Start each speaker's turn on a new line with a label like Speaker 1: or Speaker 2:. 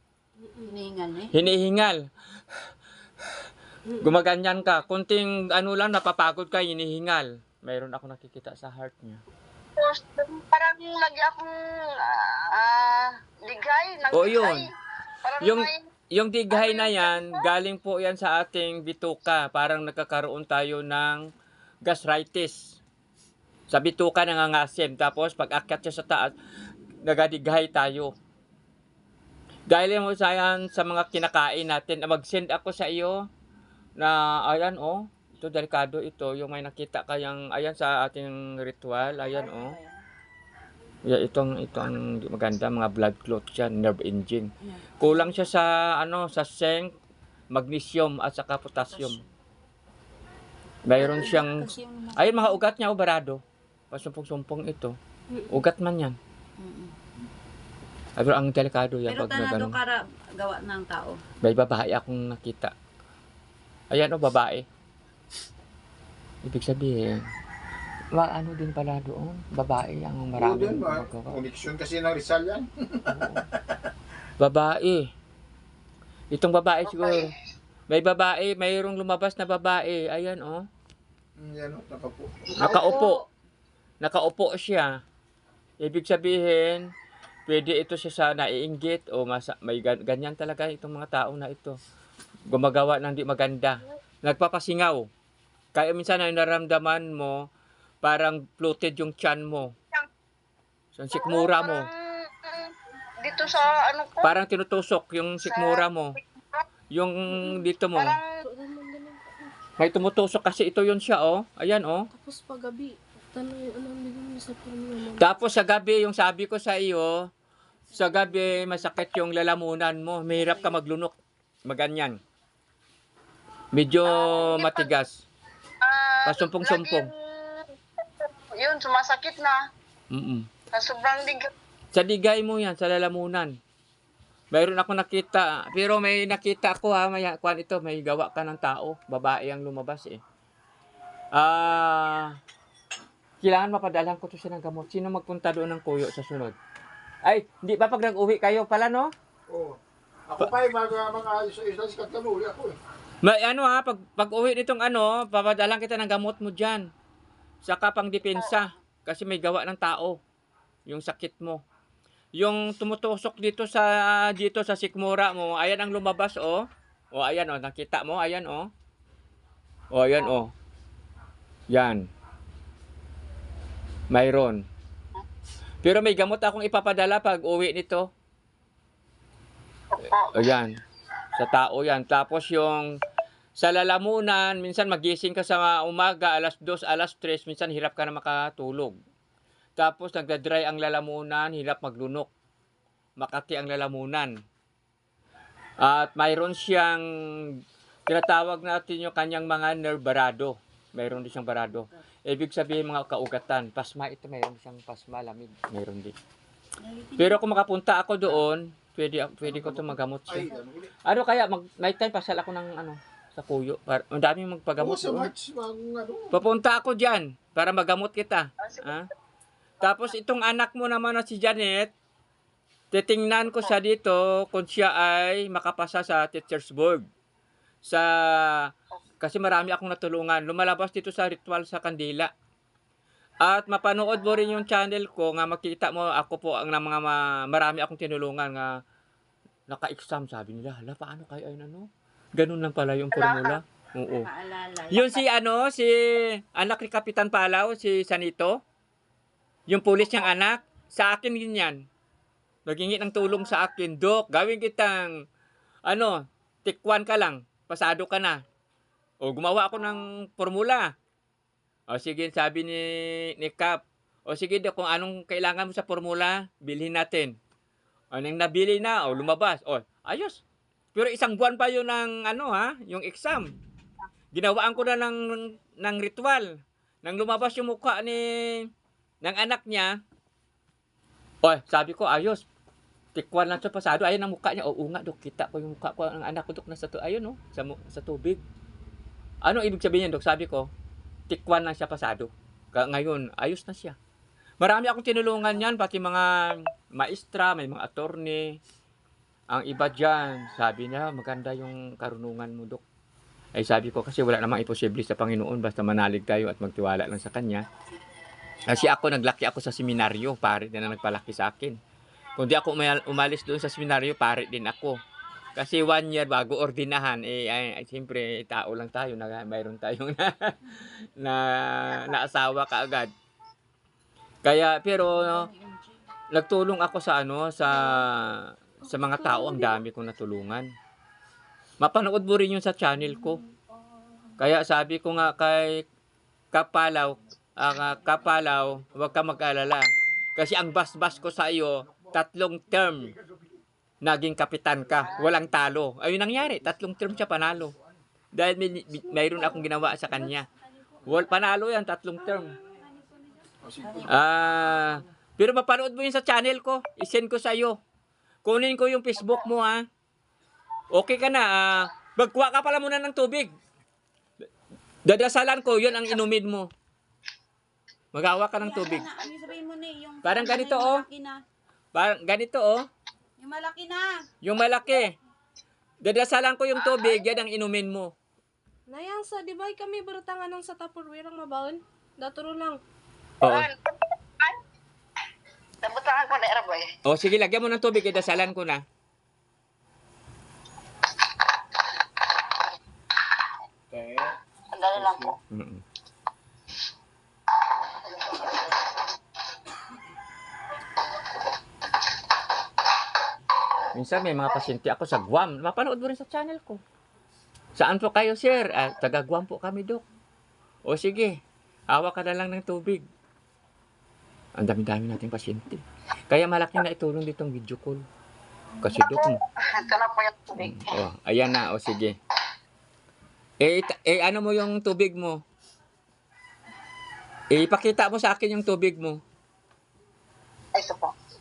Speaker 1: Hiningan eh.
Speaker 2: Hinihingal. Gumaganyan ka. Kunting ano lang, napapagod ka, hinihingal. Mayroon ako nakikita sa heart niya.
Speaker 3: Tapos, parang lagi akong ah, ligay. Nang
Speaker 2: Oo, yun.
Speaker 3: Parang
Speaker 2: Yung-
Speaker 3: may,
Speaker 2: Yung dighay na yan, galing po yan sa ating bituka. Parang nagkakaroon tayo ng gastritis. Sa bituka nangangasim. Tapos pag akyat siya sa taas, nagadighay tayo. Dahil mo sa yan sa mga kinakain natin, mag-send ako sa iyo na ayan oh, ito delikado ito, yung may nakita kayang ayan sa ating ritual, ayan oh. Yeah, itong itong maganda mga blood clot yan, nerve engine. Kulang siya sa ano, sa zinc, magnesium at saka potassium. Mayroon siyang
Speaker 1: Kasi yung...
Speaker 2: ay mga ugat niya obarado. Pasumpong-sumpong ito. Ugat man yan.
Speaker 1: Mm-mm.
Speaker 2: Pero ang delikado yan
Speaker 1: Pero
Speaker 2: pag
Speaker 1: tanado kara gawa ng tao.
Speaker 2: May babae akong nakita. Ayan o, babae. Ibig sabihin, ma ano din pala doon, babae ang
Speaker 4: Oo,
Speaker 2: maraming
Speaker 4: din ba?
Speaker 2: gumagawa.
Speaker 4: Connection kasi ng Rizal yan.
Speaker 2: Babae. Itong babae siguro. May babae, mayroong lumabas na babae. Ayan oh.
Speaker 4: Mm, Yan, o, nakapo.
Speaker 2: Nakaupo. Nakaupo siya. Ibig sabihin, pwede ito siya sa naiinggit o masa, may gan- ganyan talaga itong mga tao na ito. Gumagawa ng di maganda. Nagpapasingaw. Kaya minsan ay naramdaman mo, parang floated yung chan mo. Sa sikmura mo.
Speaker 3: parang, dito sa ano ko,
Speaker 2: Parang tinutusok yung sikmura mo. Yung dito mo. May tumutusok kasi ito yun siya, oh. Ayan, oh.
Speaker 5: Tapos yung mo.
Speaker 2: Tapos sa gabi, yung sabi ko sa iyo, sa gabi, masakit yung lalamunan mo. Mahirap ka maglunok. Maganyan. Medyo matigas.
Speaker 3: Ah,
Speaker 2: Pasumpong-sumpong.
Speaker 3: Yun, sumasakit na.
Speaker 2: Mm-mm.
Speaker 3: Sa sobrang ligat.
Speaker 2: Sa digay mo yan, sa lalamunan. Mayroon ako nakita, pero may nakita ako ha, may kwan ito, may gawa ka ng tao, babae ang lumabas eh. Ah, kailangan mapadalhan ko to siya ng gamot. Sino magpunta doon ng kuyo sa sunod? Ay, hindi ba pag nag-uwi kayo pala no?
Speaker 4: Oo. Ako pa eh, mag, mga isa-isa sikat ka mo, uli ako eh.
Speaker 2: May ano ha, pag, pag uwi nitong ano, papadalan kita ng gamot mo dyan. Saka pang depensa. Kasi may gawa ng tao. Yung sakit mo. Yung tumutusok dito sa dito sa sikmura mo, ayan ang lumabas oh. O ayan oh, nakita mo, ayan oh. O ayan oh. Yan. Mayroon. Pero may gamot akong ipapadala pag uwi nito. Ayan. Sa tao yan. Tapos yung sa lalamunan, minsan magising ka sa umaga, alas 2, alas 3, minsan hirap ka na makatulog. Tapos nagda-dry ang lalamunan, hirap maglunok. Makati ang lalamunan. At mayroon siyang tinatawag natin yung kanyang mga nerve barado. Mayroon din siyang barado. Ibig sabihin mga kaugatan. Pasma ito, mayroon siyang pasma, lamig. Mayroon din. Pero kung makapunta ako doon, pwede, pwede ko ito magamot siya.
Speaker 4: ano.
Speaker 2: Ano kaya, mag, night time, pasal ako ng ano, sa kuyo. Para, ang dami
Speaker 4: Oo,
Speaker 2: magpagamot
Speaker 4: sa
Speaker 2: doon.
Speaker 4: March, mag, ano.
Speaker 2: Papunta ako dyan, para magamot kita.
Speaker 3: Ah.
Speaker 2: Ha? Tapos itong anak mo naman na si Janet, titingnan ko siya dito kung siya ay makapasa sa teacher's board. Sa kasi marami akong natulungan. Lumalabas dito sa ritual sa Kandila. At mapanood mo rin yung channel ko nga makita mo ako po ang mga ma- marami akong tinulungan nga naka-exam sabi nila. Hala, paano kayo ay ano? Ganun lang pala yung formula. Oo.
Speaker 1: Paalala.
Speaker 2: Yun si ano, si anak ni Kapitan Palaw, si Sanito. Yung pulis niyang anak, sa akin din yan. Naghingi ng tulong sa akin, Dok, gawin kitang, ano, tikwan ka lang, pasado ka na. O gumawa ako ng formula. O sige, sabi ni, ni Kap, o sige, Dok, kung anong kailangan mo sa formula, bilhin natin. O nang nabili na, o lumabas, o ayos. Pero isang buwan pa yun ng, ano ha, yung exam ginawaan ko na ng, ng ritual. Nang lumabas yung mukha ni ng anak niya, Oy, sabi ko, ayos. Tikwan lang sa pasado. Ayun ang mukha niya. Oo nga, dok. Kita ko yung mukha ko. Ang anak ko, dok, nasa Ayun, no? Sa, sa tubig. Ano ibig sabihin dok? Sabi ko, tikwan lang siya pasado. Ngayon, ayos na siya. Marami akong tinulungan yan, pati mga maestra, may mga attorney. Ang iba dyan, sabi niya, maganda yung karunungan mo, dok. Ay sabi ko kasi wala namang imposible sa Panginoon basta manalig tayo at magtiwala lang sa Kanya. Kasi ako naglaki ako sa seminaryo, pare din na nagpalaki sa akin. Kung di ako umal- umalis doon sa seminaryo, pare din ako. Kasi one year bago ordinahan, eh, ay, ay, siyempre, tao lang tayo, na, mayroon tayong na, na, naasawa kaagad. Kaya, pero, no, nagtulong ako sa ano, sa, sa mga tao, ang dami kong natulungan. Mapanood mo rin yung sa channel ko. Kaya sabi ko nga kay Kapalaw, ang Kapalaw, huwag ka mag-alala. Kasi ang bas-bas ko sa iyo, tatlong term naging kapitan ka. Walang talo. Ayun nangyari, tatlong term siya panalo. Dahil may, may- mayroon akong ginawa sa kanya. Wal panalo yan, tatlong term. Ah, pero mapanood mo yun sa channel ko. I-send ko sa iyo. Kunin ko yung Facebook mo ha. Okay ka na. Ah, magkuha ka pala muna ng tubig. Dadasalan ko, yun ang inumin mo. Magawa ka ng tubig.
Speaker 1: Yan na, ano sabihin mo na yung
Speaker 2: Parang ganito, oh. Parang ganito oh.
Speaker 1: Yung malaki na.
Speaker 2: Yung malaki. Dadasalan ko yung tubig, yan ang inumin mo.
Speaker 5: Nayang sa, di ba kami barutangan ng sa Tupperware ang mabaon? Daturo lang.
Speaker 2: Oo.
Speaker 3: Nabutangan ko na eraboy.
Speaker 2: O sige, lagyan mo ng tubig, dadasalan ko na.
Speaker 4: Okay.
Speaker 3: Sandali lang po.
Speaker 2: Mm-mm. Minsan may mga pasyente ako sa Guam. Mapanood mo rin sa channel ko. Saan po kayo, sir? Ah, taga Guam po kami, Dok. O sige, awa ka na lang ng tubig. Ang dami-dami nating pasyente. Kaya malaking na itulong ditong video call. Kasi, Dok, mo.
Speaker 3: Ito na po yung tubig.
Speaker 2: Oh, ayan na, o sige. Eh, eh, ano mo yung tubig mo? Eh, ipakita mo sa akin yung tubig mo.
Speaker 3: Ay, ito po.